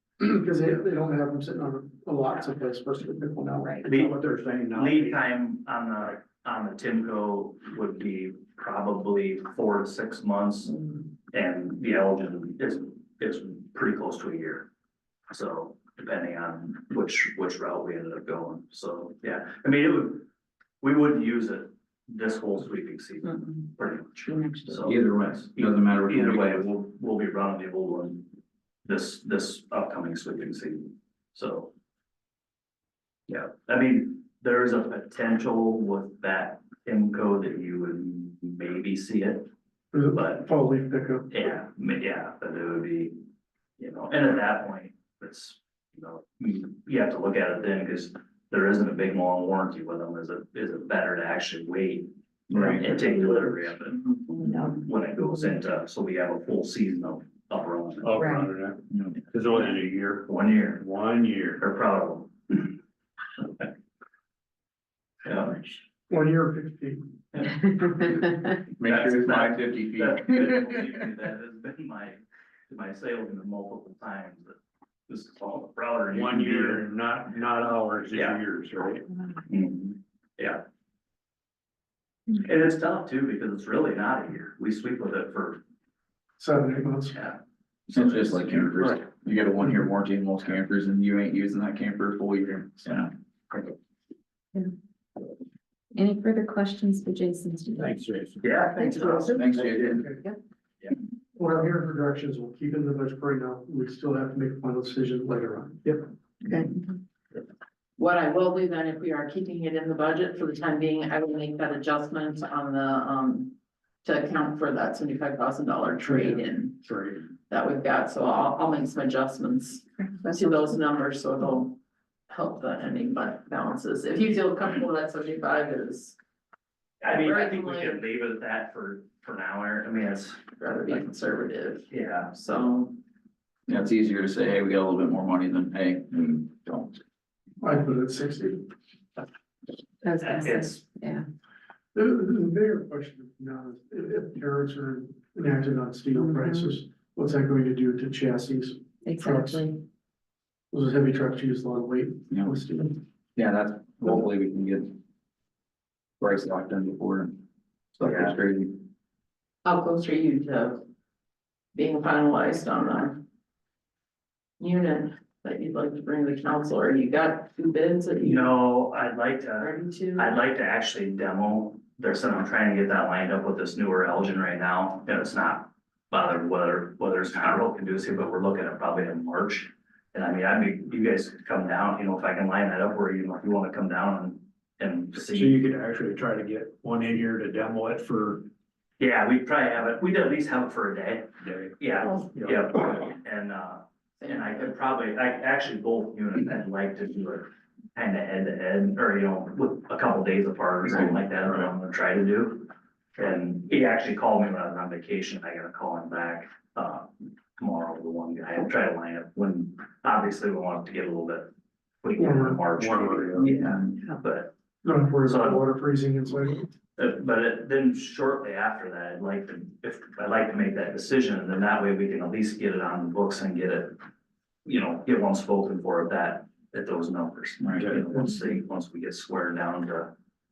Cause they, they don't have them sitting on a lot someplace, especially with people now. Right. Lead- What they're saying now. Lead time on the, on the Timco would be probably four to six months, and the Elgin is, is pretty close to a year. So, depending on which, which route we ended up going, so, yeah, I mean, it would, we wouldn't use it this whole sweeping season, Mm-mm. pretty much. Next year. So, Hmm. Either way, doesn't matter. which either way, we'll, we'll be running the old one this, this upcoming sweeping season, so. Yeah, I mean, there is a potential with that IMCO that you would maybe see it, but Fall leaf pickup. yeah, ma- yeah, but it would be, you know, and at that point, it's, you know, you, you have to look at it then, because there isn't a big long warranty with them, is it, is it better to actually wait Right. and take delivery of it? No, when it goes into, so we have a full season of, of running. Oh, Right. right, it's only a year, One year, one year. or probably. Yeah, One year fifty. Make sure it's That's- five fifty feet. that, that has been my, my salesman multiple times, but this is all the prouder. you One can be. year, not, not hours, it's Yeah. years, right? Mhm. Yeah. And it's tough too, because it's really not a year, we sweep with it for, Seven, eight months. yeah. So It's just like campers, Right. you get a one year warranty in most campers and you ain't using that camper a full year, so. any further questions for Jason today? Jason. Yeah. Thanks, Ross. Thanks, Jason. Okay. Yep. Yeah. What I'm hearing for directions, we'll keep it in the budget for right now, we still have to make a final decision later on. Yep. What I will do then, if we are keeping it in the budget for the time being, I will make that adjustment on the, um, to account for that seventy-five thousand dollar trade-in Sorry. that we've got, so I'll, I'll make some adjustments to those numbers, so it'll help the ending bu- balances. If you feel comfortable that seventy-five is, I mean, I think we can leave it at that for, for now, Eric, I mean, it's, rather be conservative, yeah. so. Yeah, it's easier to say, hey, we got a little bit more money than, hey, we don't. I put it at sixty. I was gonna say, It's, Yeah, The, the bigger question now is, if, if tariffs are enacted on steel Mhm. prices, what's that going to do to chassis? exactly. Those heavy trucks use a lot of weight Yeah, with steel. yeah, that's, hopefully we can get price locked in before and stuff Yeah. goes crazy. How close are you to being finalized on the unit that you'd like to bring to the council, or you got two bids that you you know, I'd like to, ready to? I'd like to actually demo. There's some, I'm trying to get that lined up with this newer Elgin right now, and it's not bothered whether, whether it's not real conducive, but we're looking at probably in March. And I mean, I mean, you guys could come down, you know, if I can line that up where you, if you wanna come down and, and So see. you could actually try to get one in here to demo it for Yeah, we'd probably have it, we'd at least have it for a day, a day. yeah, you know. yeah, and, uh. And I could probably, I actually both units, I'd like to do it kind of head to head, or you know, with a couple days apart or something like that, or I'm gonna try to do. And he actually called me when I was on vacation, I gotta call him back, uh, tomorrow, the one guy, and try to line up when, obviously, we want it to get a little bit. We can in March, Warmer, yeah, but, Not for the So- water freezing inside. uh, but it- then shortly after that, I'd like to, if, I'd like to make that decision, and then that way we can at least get it on the books and get it. You know, get one spoken for at that, at those numbers. Right. You know, Once they, once we get squared down to,